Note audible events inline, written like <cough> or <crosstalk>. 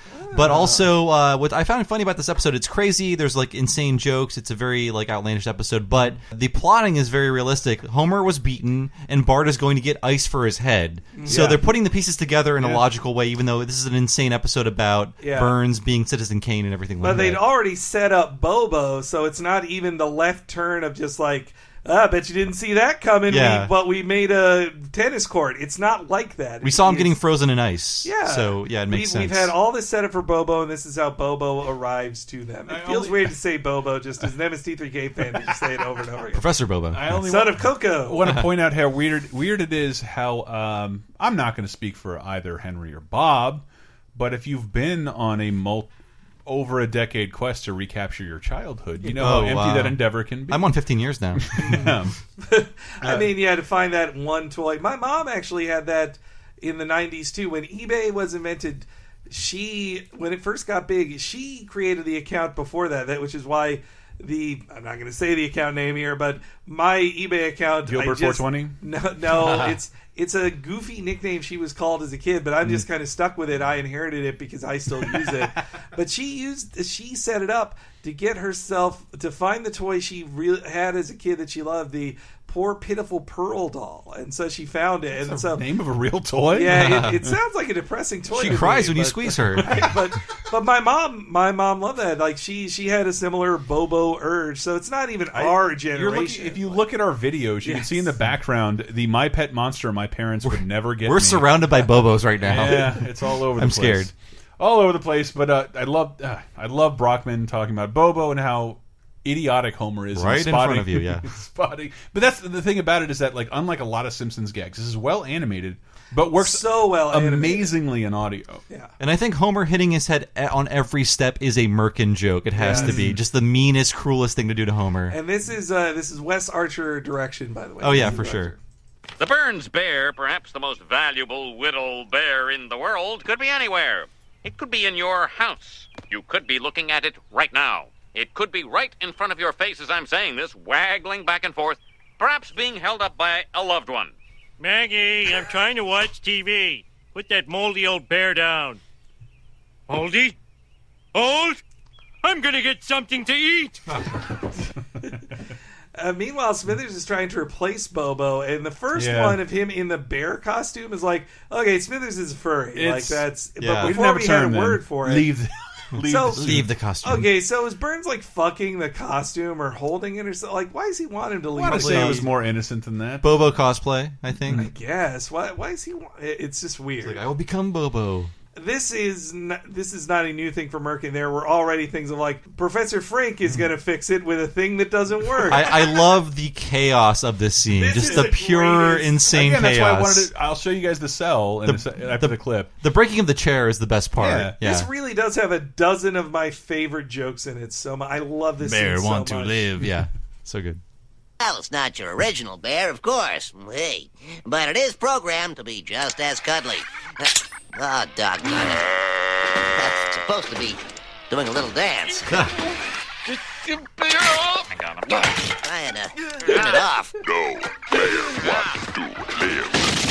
But also, uh, what I found funny about this episode, it's crazy. There's like insane jokes. It's a very like outlandish episode, but Mm-hmm. the plotting is very realistic. Homer was beaten, and Bart is going to get ice for his head. So Yeah. they're putting the pieces together in a Yeah. logical way, even though this is an insane episode about Yeah. Burns being Citizen Kane and everything But like they'd that. already set up Bobo, so it's not even the left turn of just like, ah, I bet you didn't see that coming. Yeah. We, but we made a tennis court. It's not like that. we saw him It's- getting frozen in ice. Yeah. So yeah, it makes we've, sense. We've had all this set up for Bobo, and this is how Bobo arrives to them. It feels weird to say Bobo, just as an MST3K fan, to just say it over and over again. Professor Bobo. I only Son wa- of Coco. want Uh-huh. to point out how weird weird it is. How um, I'm not going to speak for either Henry or Bob, but if you've been on a mul over a decade quest to recapture your childhood, you know how Oh, empty wow. that endeavor can be. I'm on 15 years <laughs> now. Um, I mean, yeah, to find that one toy. My mom actually had that in the 90s too. When eBay was invented, she, when it first got big, she created the account before that, that which is why the I'm not going to say the account name here, but my eBay account I Gilbert just- 420? No, no, it's it's a goofy nickname she was called as a kid, but I'm just kind of stuck with it. I inherited it because I still use it. but she used she set it up to get herself to find the toy she re- had as a kid that she loved the poor pitiful pearl doll, and so she found it. and so name of a real toy? Uh-huh. Yeah, it, it sounds like a depressing toy. She to me, cries when you but- squeeze her. but but my mom my mom loved that. Like she she had a similar Bobo urge, so it's not even our generation. You're looking- if you look at our videos, you can see in the background the My Pet Monster my parents would never get. We're me. surrounded by Bobos right now. Yeah, it's all over. The I'm place. scared. All over the place, but uh, I love uh, I love Brockman talking about Bobo and how idiotic Homer is. Right in spotting, front of you, <laughs> yeah. spotting. But that's the thing about it is that like unlike a lot of Simpsons gags, this is well animated, but works so well, amazingly in audio. Yeah, And I think Homer hitting his head e- on every step is a Merkin joke. It has Yes. to be just the meanest, cruelest thing to do to Homer. And this is uh, this is Wes Archer direction, by the way. oh yeah, for sure. The Burns bear, perhaps the most valuable whittle bear in the world, could be anywhere. It could be in your house. You could be looking at it right now. It could be right in front of your face as I'm saying this, waggling back and forth, perhaps being held up by a loved one. Maggie, I'm trying to watch TV. Put that moldy old bear down. Moldy? Old? I'm gonna get something to eat. Uh, meanwhile, Smithers is trying to replace Bobo, and the first Yeah. one of him in the bear costume is like, okay, Smithers is a furry, like It's- that's. yeah. But We've before never we had a termed them. word for it, Leave- <laughs> leave the suit. Leave the costume. Okay, so is Burns like fucking the costume or holding it or something? Like, why does he want him to leave? I the would say it was suit? more innocent than that. Bobo cosplay, I think. Yes. Why? Why is he? wa- It's just weird. Like I will become Bobo. this is n this is not a new thing for Merkin. There were already things of like Professor Frank Hmm. is going to fix it with a thing that doesn't work. I, I love the chaos of this scene. Just the, pure, insane Again, that's chaos. why I wanted to. I'll show you guys the cell in a se- after the, clip. The breaking of the chair is the best part. Yeah. This really does have a dozen of my favorite jokes in it. So mu I love this. Bear scene so want to much. live. Yeah. So good. Well, it's not your original bear, of course. Hey, but it is programmed to be just as cuddly. Ah, oh, doggone it. That's supposed to be doing a little dance. Hang on, I'm trying to turn it off. No,